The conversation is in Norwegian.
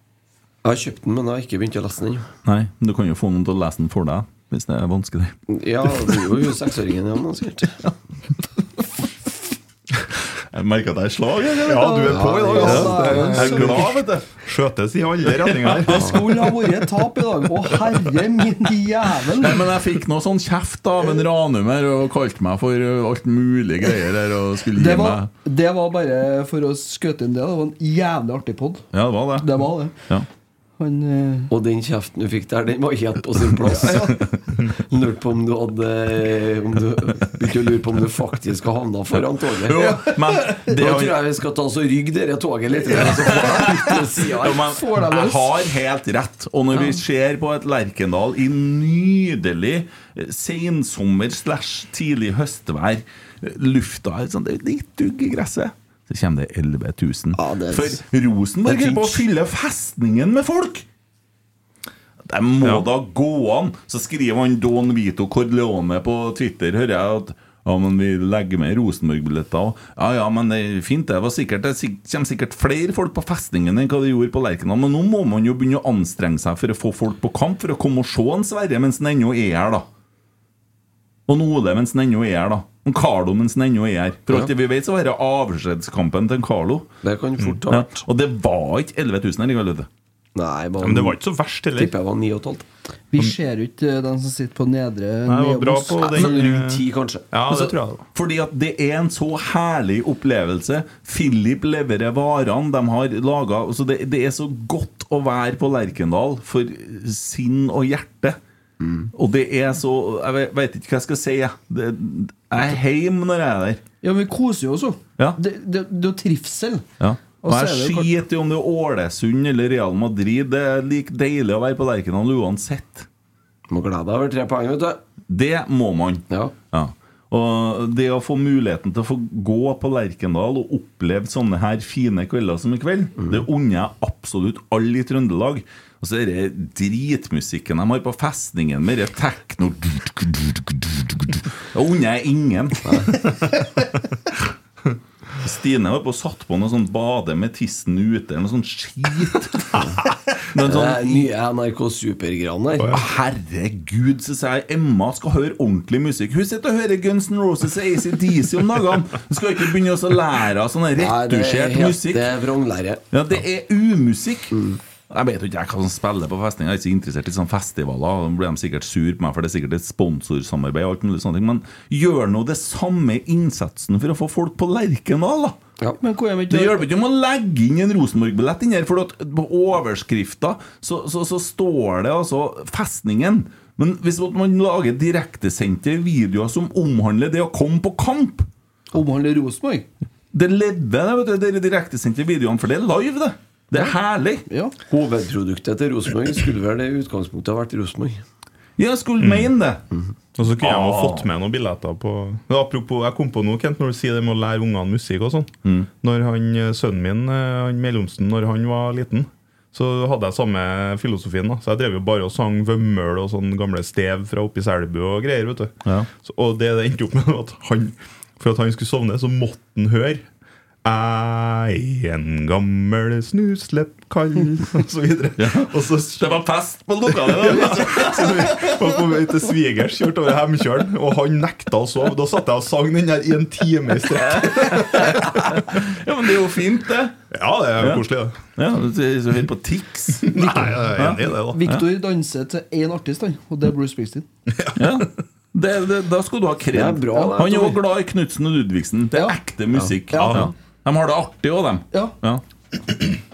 Jeg har kjøpt den, men jeg har ikke begynt å lese den ennå. Nei, men du kan jo få noen til å lese den for deg, hvis det er vanskelig. Ja, det blir jo hun seksåringen igjen, da, sikkert. Jeg merker at jeg er slag. jeg, eller? Ja, du er på i dag. Ja, altså. det er- Jeg er glad, vet du. Skjøtes i alle retninger. Det skulle ha vært et tap i dag. Å, herre min jævel. Nei, men jeg fikk noe sånn kjeft av Eh. en Ranum her og kalte meg for uh, alt mulig greier her og skulle Det gi var, meg det var bare for å skøte inn det. Det var en jævlig artig pod. Ja, det var det. Det var det. Ja. Han eh, Og den kjeften du fikk der, den var helt på sin plass. Lurte på om du hadde eh, om du, Begynte å lure på om du faktisk har havna foran toget. Jo, men det Nå har- tror jeg vi skal ta oss og rygge dere toget litt. Så får jeg ut til siden. Jo, men Får deg jeg løs. har helt rett. Og når vi Ja. ser på et Lerkendal i nydelig eh, sensommer slash tidlig høstvær eh, Lufta er sånn, det er litt dugg i gresset. Så kommer det 11 000. er- For Rosenborg Det er er på å fint. fylle festningen med folk! Det må da gå an! Så skriver han Don Vito Corleone på Twitter, hører jeg at ja, men vi legger med Rosenborg-billetter òg. Ja ja, men det er fint, det. Var sikkert, det sik- kommer sikkert flere folk på festningen enn hva det gjorde på Lerkendal. Men nå må man jo begynne å anstrenge seg for å få folk på kamp, for å komme og se en Sverre mens han ennå er her, da. Og en Ole mens han ennå er her, da. Og en Carlo mens han ennå er her. For alt det vi vet, så var det avskjedskampen til en Carlo. Det kan fort ha Mm. Ja. Og det var ikke 11 000 her likevel, vet du. Nei, Ja, men det var ikke så verst heller. Tipper jeg var 9,5. Vi ser jo ikke den som sitter på nedre nedboss. Sånn rundt 10, kanskje. Altså, Fordi at det er en så herlig opplevelse. Philip leverer varene de har laga. Altså det, det er så godt å være på Lerkendal for sinn og hjerte. Mm. Og det er så Jeg vet- vet ikke hva jeg skal si. jeg. Det, jeg er hjemme når jeg er der. Ja, men vi koser jo oss jo. Ja. Det, det, det er jo trivsel. Ja. Og Og så jeg er det jo skiter i om det er Ålesund eller Real Madrid. Det er like deilig å være på Lerkendal uansett. Må glede deg over tre poeng, vet du. Det må man. Ja. Og det å få muligheten til å få gå på Lerkendal og oppleve sånne her fine kvelder som i kveld, det unner jeg absolutt alle i Trøndelag. Og så er det dritmusikken de har på festningen, med det tekno Det unner jeg ingen. Stine var på og satt på noe sånn bade med tissen ute, eller noe sånn skit. Det Noe er sånn nye NRK Super-gran der. Herregud, så sier jeg Emma skal høre ordentlig musikk. Hun sitter og hører Guns N' Roses og ACDC om dagene. Hun skal ikke begynne å lære av sånn Nei, det er retusjert helt- eh, Mm. musikk. Det er vranglære. Ja, det er umusikk. Jeg vet jo ikke jeg hva som spiller på festning. Jeg er ikke så interessert i sånne festivaler. Da blir de sikkert sur på meg, for det er sikkert et sponsorsamarbeid. og alt mulig sånne ting Men gjør nå det samme innsatsen for å få folk på Lerkendal, da! Men hvor er vi Det ikke hjelper ikke om å legge inn en Rosenborg-billett inn her, for at på overskrifta så, så, så står det altså festningen. Men hvis man lager direktesendte videoer som omhandler det å komme på kamp Omhandler Rosenborg? Det ledde, det, vet du, de direktesendte videoene, for det er live, det. Det er herlig. Hovedproduktet til Rosenborg skulle vel det i utgangspunktet ha vært Rosenborg. Jeg skulle mene det. Mm. Og så kunne jeg jo Ah. fått med noen billetter på Men Apropos, jeg kom på noe, Kent, når du sier det med å lære ungene musikk og sånn. Når han, eh, Sønnen min, eh, han mellomsten, når han var liten, så hadde jeg samme filosofien. da Så jeg drev jo bare og sang Vømmøl og sånn gamle stev fra oppi Selbu og greier. vet du Ja. så, Og det det endte opp med, var at han for at han skulle sovne, så måtte han høre Ei, en gammel snuslepp kald Og så videre. Og så Det var fest på lokalet! da. så vi var på vei til svigers, kjørte over Hemkjølen, og han nekta å sove. Da satt jeg og sang den der i en time i strekk. Ja, men det er jo fint, det. Ja, det er jo koselig, det. Ja, så Hør på Tix. Nei, jeg er enig i det, da. Victor danser til én artist, han, og det er Bruce Springsteen. Ja. Det, det, da skal du ha kred. Det er bra, det, Han er jo Tommy. glad i Knutsen og Ludvigsen. Det er ekte musikk. Ja. Ja. De har det artig òg, dem. Ja. Ja.